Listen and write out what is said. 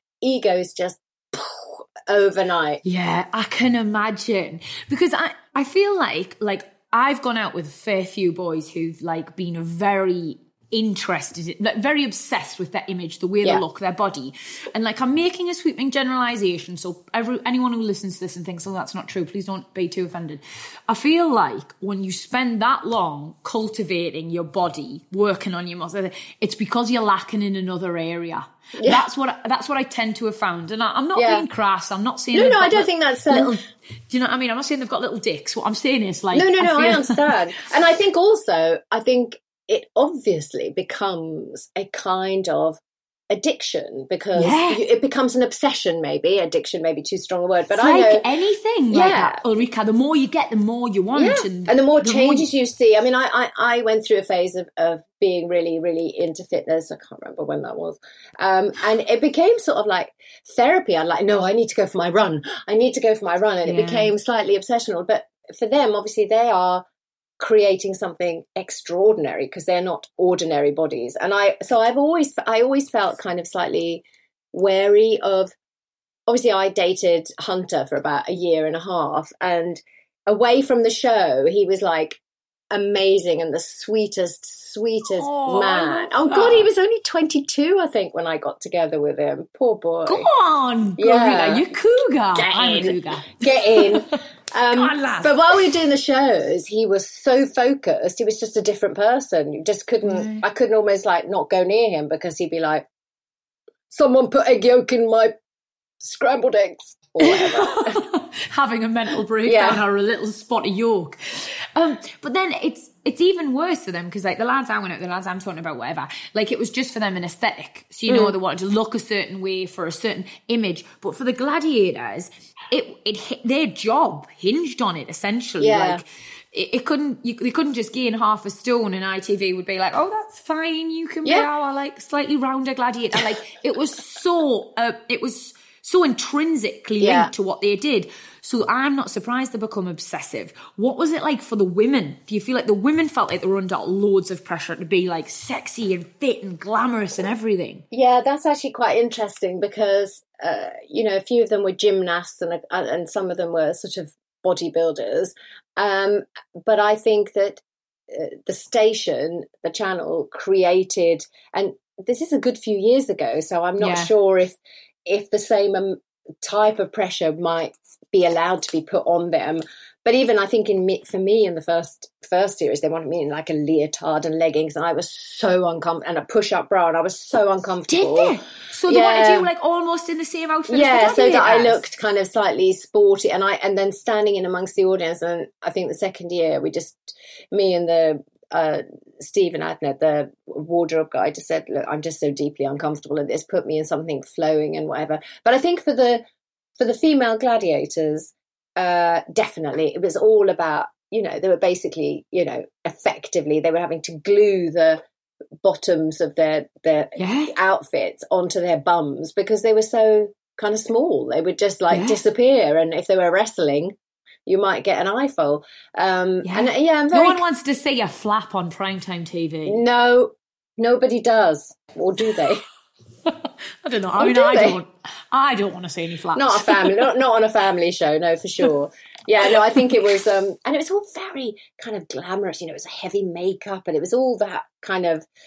egos just overnight. Yeah, I can imagine because I I feel like like I've gone out with a fair few boys who've like been a very interested, in- like very obsessed with their image, the way Yeah. they look, their body, and like I'm making a sweeping generalization. So every anyone who listens to this and thinks, "Oh, that's not true," please don't be too offended. I feel like when you spend that long cultivating your body, working on your muscles, it's because you're lacking in another area. That's what I, that's what I tend to have found, and I, I'm not Yeah. being crass. I'm not saying No, no, I don't think that's, um, little. Do you know what I mean? I'm not saying they've got little dicks. What I'm saying is like No, no, no, I, feel- understand. and I think also, I think it obviously becomes a kind of addiction because Yeah. it becomes an obsession, maybe. Addiction may be too strong a word, but It's I like know. anything like Yeah. that, Ulrika. The more you get, the more you want, Yeah. and, And the more you- changes you see. I mean, I, I, I went through a phase of, of being really, really into fitness. I can't remember when that was. Um, and it became sort of like therapy. I'm like, no, I need to go for my run. I need to go for my run. And Yeah. it became slightly obsessional. But for them, obviously, they are creating something extraordinary because they're not ordinary bodies. And I, so I've always, I always felt kind of slightly wary of, obviously I dated Hunter for about a year and a half and away from the show, he was like amazing and the sweetest, sweetest Oh, man. Oh God, he was only 22, I think, when I got together with him. Poor boy. Go on, Yeah. You cougar. Get I'm a cougar. Get in. Um, lass. but while we were doing the shows, he was so focused. He was just a different person. You just couldn't. Right. I couldn't almost like not go near him because he'd be like, someone put egg yolk in my scrambled eggs or whatever. having a mental breakdown Yeah. or a little spot of yolk. Um, but then it's it's even worse for them because like the lads I went out, the lads I'm talking about, whatever. Like it was just for them an aesthetic. So you Mm. know they wanted to look a certain way for a certain image. But for the gladiators, it it hit, their job hinged on it essentially. Yeah. Like it, it couldn't you, they couldn't just gain half a stone and ITV would be like, oh that's fine, you can be our like slightly rounder gladiator. Like it was so uh, it was so intrinsically Yeah. linked to what they did. So I'm not surprised they become obsessive. What was it like for the women? Do you feel like the women felt like they were under loads of pressure to be like sexy and fit and glamorous and everything? Yeah, that's actually quite interesting because uh, you know a few of them were gymnasts and uh, and some of them were sort of bodybuilders. Um, but I think that uh, the station, the channel, created, and this is a good few years ago, so I'm not Yeah. sure if if the same um, type of pressure might be allowed to be put on them. But even I think in for me in the first first series, they wanted me in like a leotard and leggings, and I was so uncomfortable, and a push up bra, and I was so uncomfortable. Did they? So they wanted Yeah. you like almost in the same outfit Yeah, so that I looked kind of slightly sporty, and I and then standing in amongst the audience, and I think the second year we just me and the uh, Stephen Adner, the wardrobe guy, just said, "Look, I'm just so deeply uncomfortable in this. Put me in something flowing and whatever." But I think for the for the female gladiators, uh, definitely it was all about you know they were basically you know effectively they were having to glue the bottoms of their their Yeah. outfits onto their bums because they were so kind of small. They would just like Yeah. disappear, and if they were wrestling, you might get an eyeful. Um, Yeah. And yeah, I'm No one wants to see a flap on primetime TV. no, nobody does, or do they? I don't know. I Or mean, do I they? don't. I don't want to see any flaps. not a family, not not on a family show, no, for sure. Yeah, no, I think it was, um, and it was all very kind of glamorous. You know, it was a heavy makeup, and it was all that kind of,